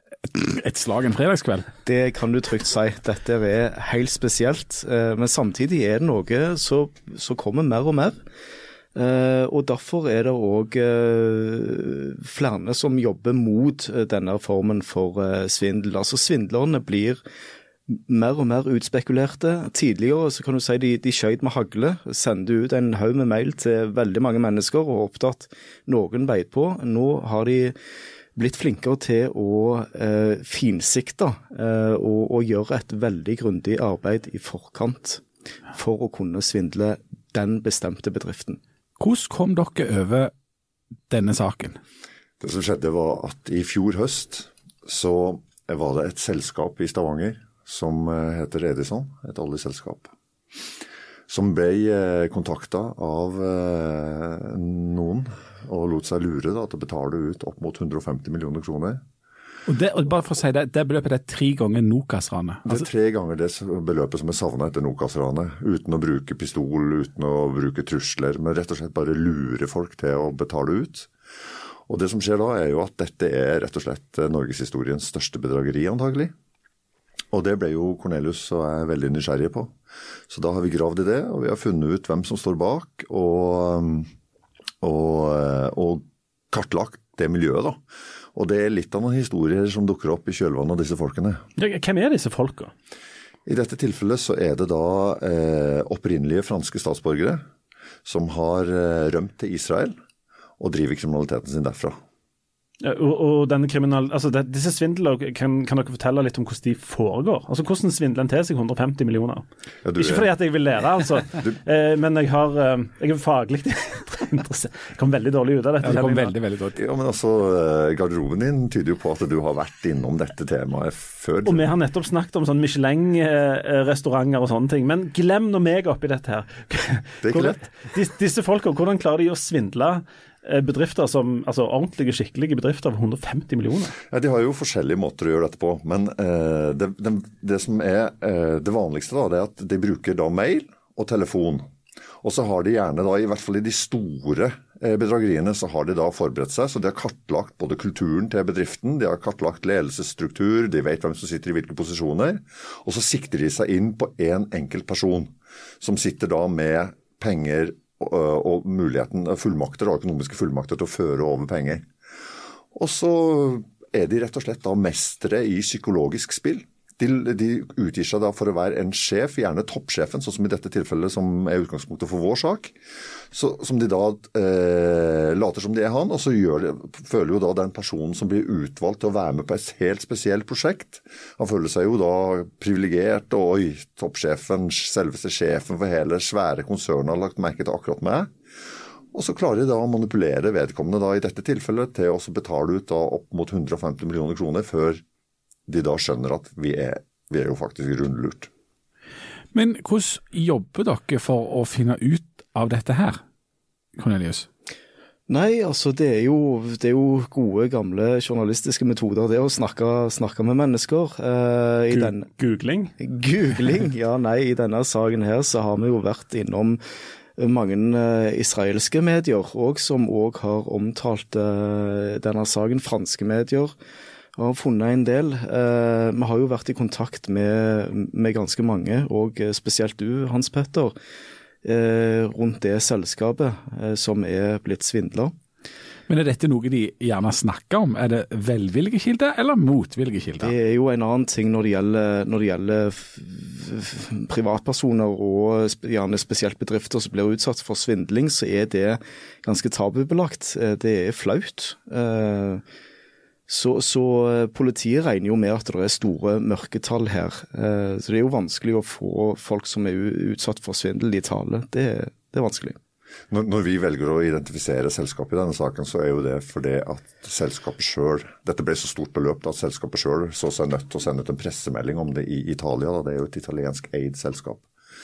et slag en fredagskveld? Det kan du trygt si. Dette er helt spesielt. Uh, men samtidig er det noe som kommer mer og mer. Uh, og Derfor er det òg uh, flere som jobber mot uh, denne formen for svindel. Altså Svindlerne blir mer og mer utspekulerte. Tidligere så kan du si de, de skjøt med hagle, sendte ut en haug med mail til veldig mange mennesker og håpet at noen beit på. Nå har de blitt flinkere til å eh, finsikte eh, og, og gjøre et veldig grundig arbeid i forkant for å kunne svindle den bestemte bedriften. Hvordan kom dere over denne saken? Det som skjedde var at i fjor høst så var det et selskap i Stavanger som eh, heter Edison, et oljeselskap. Som ble kontakta av noen og lot seg lure da, til å betale ut opp mot 150 millioner kroner. Og det, og bare for å si det, det beløpet er tre ganger Nokas-ranet. Det er tre ganger det beløpet som er savna etter Nokas-ranet. Uten å bruke pistol, uten å bruke trusler, men rett og slett bare lure folk til å betale ut. Og Det som skjer da, er jo at dette er rett og slett norgeshistoriens største bedrageri, antagelig. Og det ble jo Cornelius og jeg veldig nysgjerrige på. Så da har vi gravd i det, og vi har funnet ut hvem som står bak, og, og, og kartlagt det miljøet, da. Og det er litt av noen historier som dukker opp i kjølvannet av disse folkene. Hvem er disse folka? I dette tilfellet så er det da eh, opprinnelige franske statsborgere som har eh, rømt til Israel og driver kriminaliteten sin derfra. Og, og denne kriminal, altså det, disse svindlene, kan, kan, dere fortelle litt om hvordan de foregår? Altså Hvordan svindler en til seg 150 millioner? Ja, Ikke fordi at jeg vil lære, altså, du, eh, men jeg, har, eh, jeg er faglig interessert. Jeg kom veldig dårlig ut av dette. Ja, det kom veldig, veldig dårlig. Ja, men altså, eh, Garderoben din tyder jo på at du har vært innom dette temaet før. Og vi har nettopp snakket om sånn Michelin-restauranter og sånne ting. Men glem nå meg oppi dette her. Det er ikke lett. Disse folka, hvordan klarer de å svindle? Eh, bedrifter som, altså ordentlige, skikkelige bedrifter av 150 millioner? Ja, De har jo forskjellige måter å gjøre dette på. Men eh, det, det, det, som er eh, det vanligste, da, det er at de bruker da mail og telefon. Og så har de gjerne da, i hvert fall i de store eh, bedrageriene, så har de da forberedt seg. Så de har kartlagt både kulturen til bedriften, de har kartlagt ledelsesstruktur, de vet hvem som sitter i hvilke posisjoner. Og så sikter de seg inn på én en enkelt person, som sitter da med penger og muligheten, fullmakter, og økonomiske fullmakter til å føre over penger. Og så er de rett og slett da mestere i psykologisk spill. De, de, utgir seg da for å være en sjef, gjerne toppsjefen, sånn som i dette tilfellet som er utgangspunktet for vår sak. Så, som de da eh, later som de er han, og så de, føler jo da den personen som blir utvalgt til å være med på et helt spesielt prosjekt, han føler seg jo da privilegert, og oi, toppsjefen, selveste sjefen for hele svære konsernet har lagt merke til akkurat meg. Og så klarer de da å manipulere vedkommende da i dette tilfellet til å betale ut da opp mot 150 millioner kroner før de da skjønner at vi er, vi er jo faktisk rundlurt. Men hvordan jobber dere for å finne ut av dette her, Cornelius? Nei, altså det er, jo, det er jo, gode, gamle journalistiske metoder. Det å snakke, snakke med mennesker. Eh, den, Googling? Googling, ja nei. I denne saken her så har vi jo vært innom mange eh, israelske medier, og som òg har omtalt eh, denne saken. Franske medier og har funnet en del. Eh, vi har jo vært i kontakt med, med ganske mange, og eh, spesielt du, Hans Petter, eh, rundt det selskapet som er blitt svindla. Men er dette noe de gjerne snakker om? Er det velvillige kilder eller motvillige kilder? Det er jo en annen ting når det gjelder, når det gjelder privatpersoner og gjerne spesielt bedrifter som blir utsatt for svindling, så er det ganske tabubelagt. Det er flaut. Så, så, eh, politiet regner jo med at det er store mørketall her. Eh, så det er jo vanskelig å få folk som er utsatt for svindel i tale. Det, det er vanskelig. Når, når, vi velger å identifisere selskapet i denne saken, så er jo det fordi at selskapet sjøl Dette ble så stort beløp at selskapet sjøl så seg nødt til å sende ut en pressemelding om det i Italia. Da. Det er jo et italiensk aid selskap.